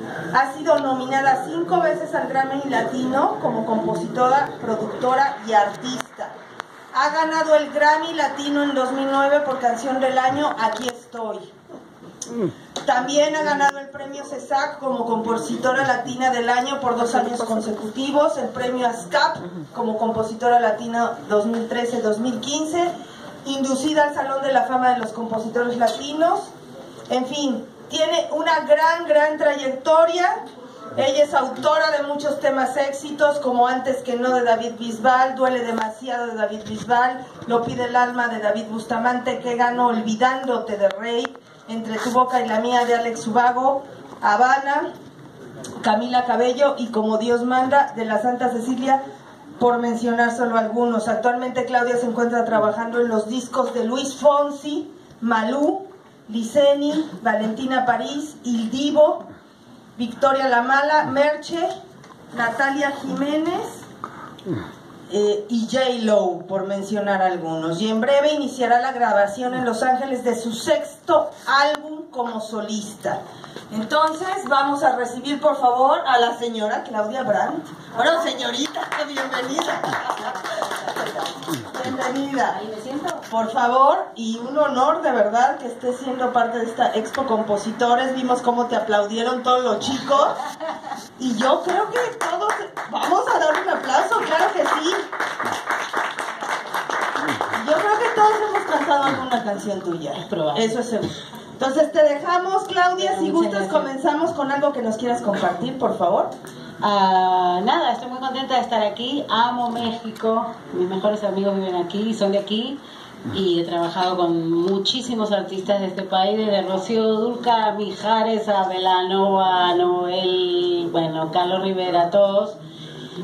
Ha sido nominada cinco veces al Grammy Latino como compositora, productora y artista. Ha ganado el Grammy Latino en 2009 por Canción del Año Aquí estoy. También ha ganado el premio CESAC como compositora latina del año por dos años consecutivos, el premio ASCAP como compositora latina 2013-2015, inducida al Salón de la Fama de los Compositores Latinos. En fin, tiene una gran, gran trayectoria. Ella es autora de muchos temas éxitos, como Antes que no de David Bisbal, Duele demasiado de David Bisbal, Lo pide el alma de David Bustamante, que ganó Olvidándote de Rey, Entre tu boca y la mía de Alex Ubago, Habana, Camila Cabello y Como Dios manda de la Santa Cecilia, por mencionar solo algunos. Actualmente Claudia se encuentra trabajando en los discos de Luis Fonsi, Malú, Liceni, Valentina París, Il Divo, Victoria La Mala, Merche, Natalia Jiménez eh, y J. Lo, por mencionar algunos. Y en breve iniciará la grabación en Los Ángeles de su sexto álbum como solista. Entonces vamos a recibir por favor a la señora Claudia Brandt. Bueno, señorita, bienvenida. Bienvenida. Por favor, y un honor de verdad que estés siendo parte de esta Expo Compositores. Vimos cómo te aplaudieron todos los chicos. Y yo creo que todos vamos a dar un aplauso, claro que sí. Yo creo que todos hemos cantado alguna canción tuya. Eso es seguro. Entonces te dejamos, Claudia, si gustas comenzamos con algo que nos quieras compartir, por favor. Ah, nada, estoy muy contenta de estar aquí. Amo México. Mis mejores amigos viven aquí, son de aquí. Y he trabajado con muchísimos artistas de este país, desde Rocío Dulca, Mijares, a Belanova, Noel, bueno, Carlos Rivera, todos.